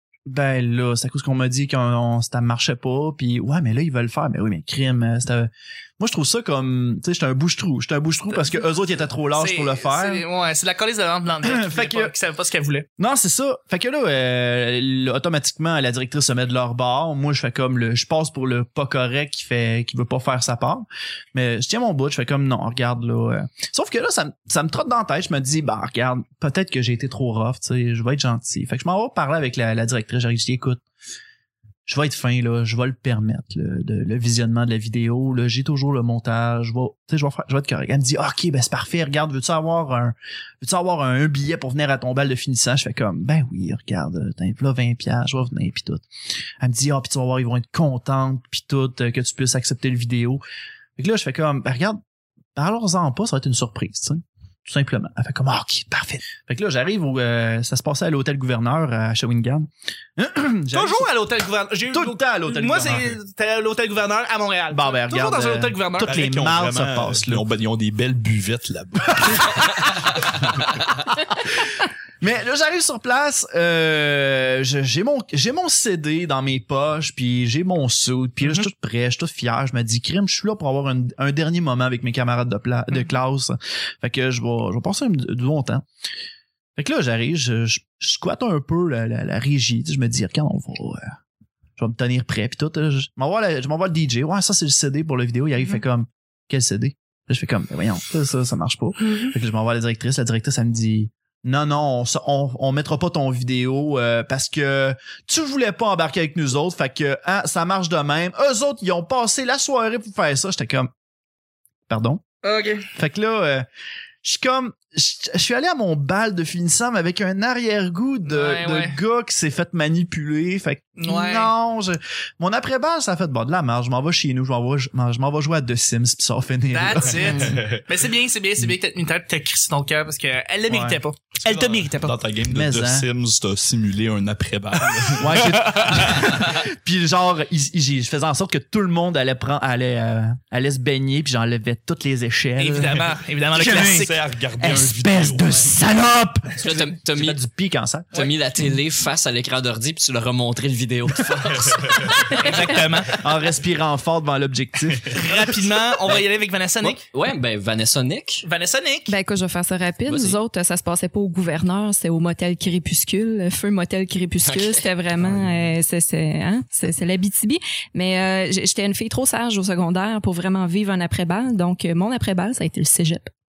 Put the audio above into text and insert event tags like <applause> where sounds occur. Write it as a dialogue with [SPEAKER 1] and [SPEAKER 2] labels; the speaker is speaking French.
[SPEAKER 1] ben là c'est à cause qu'on m'a dit qu'on ça marchait pas puis ouais mais là ils veulent le faire mais oui mais crime euh, c'était moi je trouve ça comme tu sais j'étais un bouche trou j'étais un bouche trou parce que eux autres ils étaient trop larges
[SPEAKER 2] C'est-
[SPEAKER 1] pour le faire
[SPEAKER 2] c'est- Ouais, c'est la colise de la
[SPEAKER 1] <clears throat>
[SPEAKER 2] lampe
[SPEAKER 1] Fait
[SPEAKER 2] Fait
[SPEAKER 1] que-
[SPEAKER 2] que. Qui savait pas ce qu'elle voulait.
[SPEAKER 1] Non, c'est ça. Fait que là, euh, l- automatiquement, la directrice se met de leur bord. Moi, je fais comme le, je passe pour le pas correct qui fait, qui veut pas faire sa part. Mais je tiens mon bout. Je fais comme non, regarde là. euh. Sauf que là, ça, me- ça me trotte dans la tête. Je me dis, bah regarde, peut-être que j'ai été trop rough. Tu sais, je vais être gentil. Fait que je m'en vais parler avec la, la directrice. J'arrive, je dis, écoute. Je vais être fin là, je vais le permettre le, de- le visionnement de la vidéo là, j'ai toujours le montage, je vais, tu sais, je vais, faire- je vais être correct. Elle me dit ok ben c'est parfait, regarde veux-tu avoir un, veux-tu avoir un, un billet pour venir à ton bal de finissant? Je fais comme, ben oui, regarde, t'as là 20 piastres, je vais venir, pis tout. Elle me dit, ah, pis tu vas voir, ils vont être contents, pis tout, euh, que tu puisses accepter le vidéo. Fait que là, je fais comme, ben regarde, parlons-en pas, ça va être une surprise, tu sais. Tout simplement. Elle fait comme, ah, ok, parfait. Fait que là, j'arrive au, euh, ça se passait à l'hôtel gouverneur à Shawinigan. <clears throat> J'arrive
[SPEAKER 2] Toujours à l'hôtel gouverneur. J'ai eu
[SPEAKER 1] sur- tout le temps à l'hôtel
[SPEAKER 2] Moi,
[SPEAKER 1] gouverneur.
[SPEAKER 2] c'est- c'était à l'hôtel gouverneur à Montréal.
[SPEAKER 1] Bon, ben,
[SPEAKER 2] Toujours
[SPEAKER 1] regarde,
[SPEAKER 2] dans
[SPEAKER 1] euh,
[SPEAKER 2] un hôtel gouverneur.
[SPEAKER 1] toutes les
[SPEAKER 3] Ils ont
[SPEAKER 1] mardes se
[SPEAKER 3] vraiment-
[SPEAKER 1] passent, là.
[SPEAKER 3] Ils ont, ben, ils ont des belles buvettes là-bas.
[SPEAKER 1] Mais là, j'arrive sur place, euh, je- j'ai mon j'ai mon CD dans mes poches, puis j'ai mon suit, puis là, je suis tout prêt, je suis tout fier. Je me dis, crime, je suis là pour avoir un, un dernier moment avec mes camarades de, pla- de classe. Fait que je vais, je vais passer un- du bon temps. Fait que là, j'arrive, je, je, je squatte un peu la, la, la régie. tu sais, Je me dis, quand on va... euh, je vais me tenir prêt, puis tout. euh, Je m'envoie la- je m'envoie le DJ. Ouais, ça, c'est le CD pour la vidéo. Il arrive, fait comme, quel CD? Là, je fais comme, Ben voyons, ça, ça, ça marche pas. Fait que je m'envoie à la directrice. La directrice, elle me dit, non, non, on, se- on, on mettra pas ton vidéo euh, parce que tu voulais pas embarquer avec nous autres. Fait que hein, ça marche de même. Eux autres, ils ont passé la soirée pour faire ça. J'étais comme, pardon?
[SPEAKER 2] OK.
[SPEAKER 1] Fait que là, euh, je suis comme. Je je suis allé à mon bal de finissant mais avec un arrière-goût de,
[SPEAKER 2] Ouais,
[SPEAKER 1] de
[SPEAKER 2] ouais.
[SPEAKER 1] gars qui s'est fait manipuler. Fait que
[SPEAKER 2] Ouais.
[SPEAKER 1] non, je- mon après-bal, ça a fait bon de la marge. Je m'en vais chez nous, je m'en vais, je m'en- je m'en vais jouer à The Sims, puis ça va finir. là.
[SPEAKER 2] That's it.
[SPEAKER 1] <laughs>
[SPEAKER 2] Mais c'est bien, c'est bien, c'est bien que t'as une tête, t'as crissé ton cœur parce qu'elle le méritait
[SPEAKER 1] Ouais. euh,
[SPEAKER 2] pas. Elle Ah, te
[SPEAKER 3] Dans-
[SPEAKER 2] méritait pas.
[SPEAKER 3] Dans ta game de
[SPEAKER 1] Mais
[SPEAKER 3] The
[SPEAKER 1] hein.
[SPEAKER 3] Sims, t'as simulé un après-balle.
[SPEAKER 1] Ouais, j'ai- <laughs> puis genre, il- il- j'ai- je faisais en sorte que tout le monde allait, prendre, allait, euh, allait se baigner, puis j'enlevais toutes les échelles.
[SPEAKER 2] Évidemment, évidemment, le
[SPEAKER 1] Kevin, <laughs>
[SPEAKER 2] classique.
[SPEAKER 3] C'est à regarder un
[SPEAKER 1] Espèce
[SPEAKER 3] vidéo.
[SPEAKER 2] hein.
[SPEAKER 1] de salope!
[SPEAKER 4] Tu vois, t'as- t'as
[SPEAKER 1] J'ai
[SPEAKER 4] mis,
[SPEAKER 1] fait du pic en ça.
[SPEAKER 4] t'as mis la télé face à l'écran d'ordi puis tu leur as montré le
[SPEAKER 2] <laughs>
[SPEAKER 4] vidéo de force.
[SPEAKER 2] Exactement.
[SPEAKER 1] <laughs> En respirant fort
[SPEAKER 2] <laughs>
[SPEAKER 1] devant l'objectif.
[SPEAKER 2] Rapidement, on va y aller avec Vanessa Nick.
[SPEAKER 4] ouais, ben Vanessa Nick.
[SPEAKER 2] Vanessa Nick.
[SPEAKER 5] Ben écoute, je vais faire ça rapide.
[SPEAKER 4] Vas-y.
[SPEAKER 5] Nous autres, ça se passait pas au gouverneur, c'était au motel Crépuscule, le feu motel Crépuscule. C'était
[SPEAKER 2] Ah,
[SPEAKER 5] vraiment, euh, c'est c'est hein, c'est c'est l'Abitibi. Mais euh, j- j'étais une fille trop sage au secondaire pour vraiment vivre un après-bal. Donc euh, mon après-bal, ça a été le cégep.